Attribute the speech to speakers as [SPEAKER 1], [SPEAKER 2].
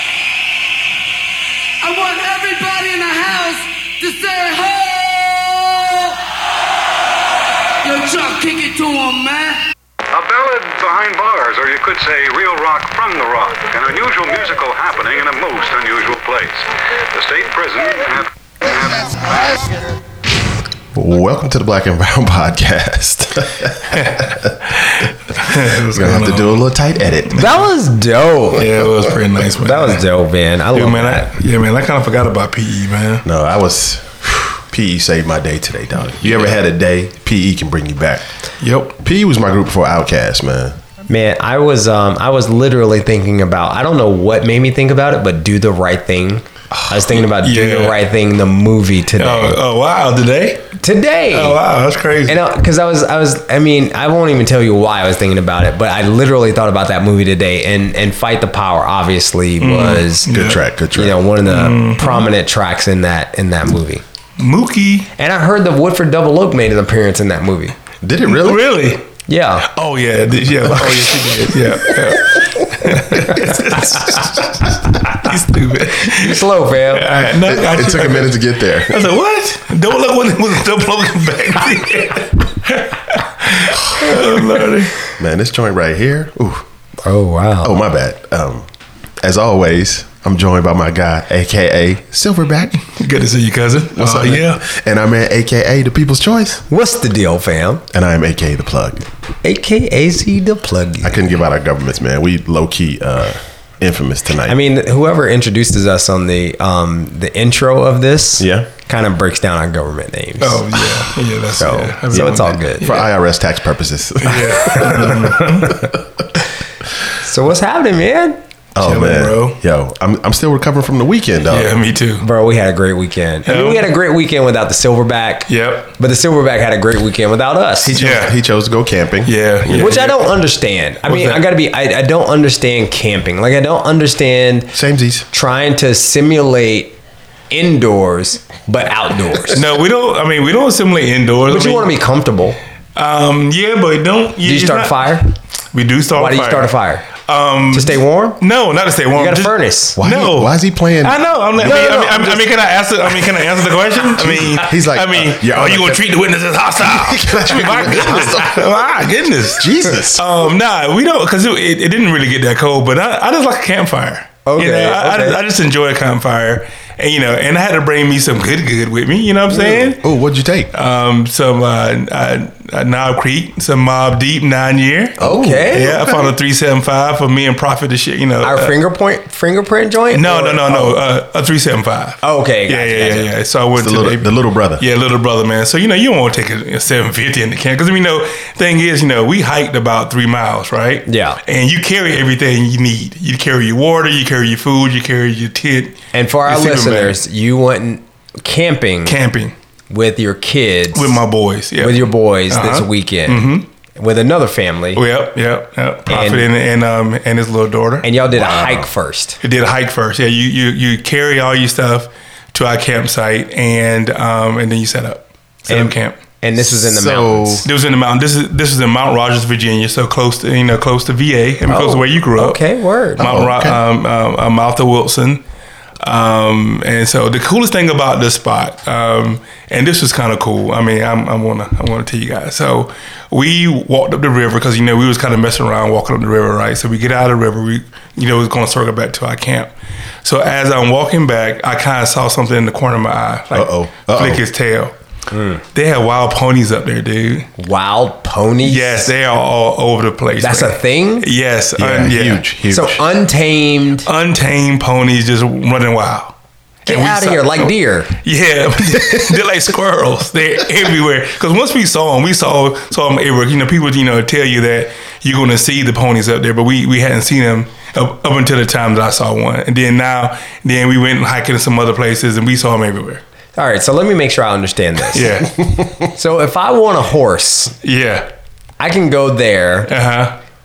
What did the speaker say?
[SPEAKER 1] I want everybody in the house to say ho. Yo, Chuck, kick it to 'em, man.
[SPEAKER 2] A ballad behind bars, or you could say real rock from the rock. An unusual musical happening in a most unusual place. The state prison. Have,
[SPEAKER 3] Welcome to the Black and Brown Podcast. We're gonna have to do a little tight edit.
[SPEAKER 4] That was dope.
[SPEAKER 5] Yeah, it was pretty nice, man.
[SPEAKER 4] That was dope, man. I
[SPEAKER 5] Dude,
[SPEAKER 4] love
[SPEAKER 5] man,
[SPEAKER 4] that.
[SPEAKER 5] I, yeah, man. I kind of forgot about PE, man.
[SPEAKER 3] No, I was PE saved my day today, Donnie. You ever had a day PE can bring you back?
[SPEAKER 5] Yep.
[SPEAKER 3] PE was my group before Outcast, man.
[SPEAKER 4] Man, I was um I was literally thinking about I don't know what made me think about it, but do the right thing. I was thinking about do the
[SPEAKER 5] Yeah.
[SPEAKER 4] right thing, the movie today.
[SPEAKER 5] Oh, oh wow, today?
[SPEAKER 4] Today.
[SPEAKER 5] Oh wow, that's crazy.
[SPEAKER 4] And uh, because I was, I was, I mean, I won't even tell you why I was thinking about it, but I literally thought about that movie today. And and Fight the Power obviously
[SPEAKER 5] Mm.
[SPEAKER 4] was
[SPEAKER 3] Good track, good track.
[SPEAKER 4] you know one of the
[SPEAKER 5] Mm-hmm.
[SPEAKER 4] prominent tracks in that in that movie.
[SPEAKER 5] Mookie,
[SPEAKER 4] And I heard the Woodford Double Oak made an appearance in that movie.
[SPEAKER 3] Did it really?
[SPEAKER 5] really?
[SPEAKER 4] Yeah,
[SPEAKER 5] Oh yeah, th- yeah. Oh yeah, she did. Yeah. yeah. He's stupid.
[SPEAKER 4] slow fam.
[SPEAKER 5] All right, no, I
[SPEAKER 3] It took a minute to get there.
[SPEAKER 5] I said, "What? Don't look what was double looking back." there." oh, Lordy.
[SPEAKER 3] Man, this joint right here. Ooh.
[SPEAKER 4] Oh wow.
[SPEAKER 3] Oh, my bad. Um, as always, I'm joined by my guy, aka Silverback.
[SPEAKER 5] Good to see you, cousin. What's up?
[SPEAKER 3] man?
[SPEAKER 5] Uh, Oh, Yeah.
[SPEAKER 3] And I'm at aka the People's Choice.
[SPEAKER 4] What's the deal, fam?
[SPEAKER 3] And I am aka the plug.
[SPEAKER 4] AKA Z the plug.
[SPEAKER 3] I couldn't give out our governments, man. We low key uh, infamous tonight.
[SPEAKER 4] I mean, whoever introduces us on the um the intro of this,
[SPEAKER 3] Yeah.
[SPEAKER 4] kind of breaks down our government names.
[SPEAKER 5] Oh yeah, yeah. That's
[SPEAKER 4] so
[SPEAKER 5] yeah. I've
[SPEAKER 4] so
[SPEAKER 5] known
[SPEAKER 4] it's all
[SPEAKER 5] that.
[SPEAKER 4] good.
[SPEAKER 3] for IRS tax purposes.
[SPEAKER 4] So what's happening, man?
[SPEAKER 3] oh
[SPEAKER 5] Chillin',
[SPEAKER 3] man,
[SPEAKER 5] bro.
[SPEAKER 3] yo, I'm I'm still recovering from the weekend, dog.
[SPEAKER 5] Yeah, me too.
[SPEAKER 4] Bro, we had a great weekend. I mean, we had a great weekend without the Silverback.
[SPEAKER 5] Yep.
[SPEAKER 4] But the Silverback had a great weekend without us.
[SPEAKER 3] He chose,
[SPEAKER 5] Yeah.
[SPEAKER 3] he chose to go camping.
[SPEAKER 5] Yeah, yeah.
[SPEAKER 4] which I don't understand. I mean,
[SPEAKER 5] that?
[SPEAKER 4] I gotta be. I, I don't understand camping. Like, I don't understand
[SPEAKER 3] Samesies.
[SPEAKER 4] trying to simulate indoors but outdoors.
[SPEAKER 5] No, we don't. I mean, we don't assimilate indoors.
[SPEAKER 4] But
[SPEAKER 5] I
[SPEAKER 4] you
[SPEAKER 5] mean,
[SPEAKER 4] want to be comfortable.
[SPEAKER 5] Um, yeah, but don't.
[SPEAKER 4] Do you start a fire?
[SPEAKER 5] We do start.
[SPEAKER 4] Why do you start a fire?
[SPEAKER 5] Um,
[SPEAKER 4] To stay warm?
[SPEAKER 5] No, not to stay warm.
[SPEAKER 4] You got a
[SPEAKER 5] Just-
[SPEAKER 4] furnace.
[SPEAKER 3] Why?
[SPEAKER 5] No.
[SPEAKER 3] Why is he playing?
[SPEAKER 5] I know. I'm like,
[SPEAKER 4] No,
[SPEAKER 5] I, mean,
[SPEAKER 4] no, no,
[SPEAKER 5] I, mean, I mean, can I answer? I mean, can I answer the question? I mean,
[SPEAKER 3] He's like,
[SPEAKER 5] I mean,
[SPEAKER 3] uh, yeah,
[SPEAKER 5] are
[SPEAKER 3] I'm
[SPEAKER 5] you gonna
[SPEAKER 3] like-
[SPEAKER 5] treat the witness as hostile? I mean, my goodness, my goodness,
[SPEAKER 3] Jesus.
[SPEAKER 5] Um, nah, we don't because it, it, it didn't really get that cold, but I, I just like a campfire.
[SPEAKER 4] Okay,
[SPEAKER 5] you know, I, I
[SPEAKER 4] okay.
[SPEAKER 5] just, I just enjoy a campfire, and you know, and I had to bring me some good good with me. You know what I'm saying?
[SPEAKER 3] Oh, what'd you take?
[SPEAKER 5] um, some uh, uh, uh, Knob Creek, some Mob Deep nine year.
[SPEAKER 4] Oh. Okay.
[SPEAKER 5] yeah, I found a three seven five for me and Profit to shit. You know,
[SPEAKER 4] Our
[SPEAKER 5] uh,
[SPEAKER 4] finger point, fingerprint joint?
[SPEAKER 5] no,
[SPEAKER 4] Or-
[SPEAKER 5] no, no, no, uh, a three seven five.
[SPEAKER 4] Oh, okay.
[SPEAKER 5] yeah,
[SPEAKER 4] gotcha,
[SPEAKER 5] yeah,
[SPEAKER 4] gotcha.
[SPEAKER 5] yeah, yeah. So I went
[SPEAKER 3] the
[SPEAKER 5] to
[SPEAKER 3] little
[SPEAKER 5] they-
[SPEAKER 3] the little brother.
[SPEAKER 5] yeah, little brother, man. So you know, you don't want to take a, seven fifty in the can because we know thing is, you know, we hiked about three miles, right?
[SPEAKER 4] Yeah.
[SPEAKER 5] and you carry everything you need. You carry your water, you carry your food, you carry your tent.
[SPEAKER 4] And for our
[SPEAKER 5] your sleeping bag.
[SPEAKER 4] listeners, you went camping
[SPEAKER 5] camping
[SPEAKER 4] with your kids,
[SPEAKER 5] with my boys, yeah,
[SPEAKER 4] with your boys this
[SPEAKER 5] Uh-huh. Mm-hmm.
[SPEAKER 4] weekend, with another family,
[SPEAKER 5] Oh, Yep, yep, yep. Prophet
[SPEAKER 4] And-
[SPEAKER 5] and, and um and his little daughter.
[SPEAKER 4] and y'all did a hike first.
[SPEAKER 5] you did a hike first. Yeah, you you you carry all your stuff to our campsite and um and then you set up set
[SPEAKER 4] And-
[SPEAKER 5] up camp.
[SPEAKER 4] And this was in the
[SPEAKER 3] So-
[SPEAKER 4] mountains.
[SPEAKER 5] This was in the mountain. This is this is in Mount Rogers, Virginia. So close to you know close to VA. I mean, close to where you grew up.
[SPEAKER 4] Okay, word.
[SPEAKER 5] Mount Ro-
[SPEAKER 3] Oh, okay.
[SPEAKER 5] um, um, uh, Martha Wilson. Um, and so the coolest thing about this spot, um, and this was kind of cool. I mean, I'm, I'm gonna, I want to tell you guys. So we walked up the river because you know we was kind of messing around walking up the river, right? So we get out of the river, we, you know, we was going to circle back to our camp. So as I'm walking back, I kind of saw something in the corner of my eye, like
[SPEAKER 3] Uh-oh. Uh-oh. Mm.
[SPEAKER 5] flick his tail. They had wild ponies up there, dude.
[SPEAKER 4] Wild ponies.
[SPEAKER 5] Yes, they are all over the place.
[SPEAKER 4] That's
[SPEAKER 5] man.
[SPEAKER 4] a thing?
[SPEAKER 5] Yes,
[SPEAKER 3] Yeah,
[SPEAKER 5] un- yeah.
[SPEAKER 3] huge, huge.
[SPEAKER 4] So untamed.
[SPEAKER 5] untamed ponies just running wild.
[SPEAKER 4] Get
[SPEAKER 5] we
[SPEAKER 4] out of
[SPEAKER 5] saw-
[SPEAKER 4] here like deer.
[SPEAKER 5] Yeah, they're like squirrels. They're everywhere. Because once we saw them, we saw saw them everywhere. You know, people you know tell you that you're going to see the ponies up there, but we we hadn't seen them up, up until the time that I saw one. And then now, then we went hiking to some other places, and we saw them everywhere.
[SPEAKER 4] All right, so let me make sure I understand this.
[SPEAKER 5] Yeah,
[SPEAKER 4] So if I want a horse,
[SPEAKER 5] yeah,
[SPEAKER 4] I can go there,
[SPEAKER 5] uh huh.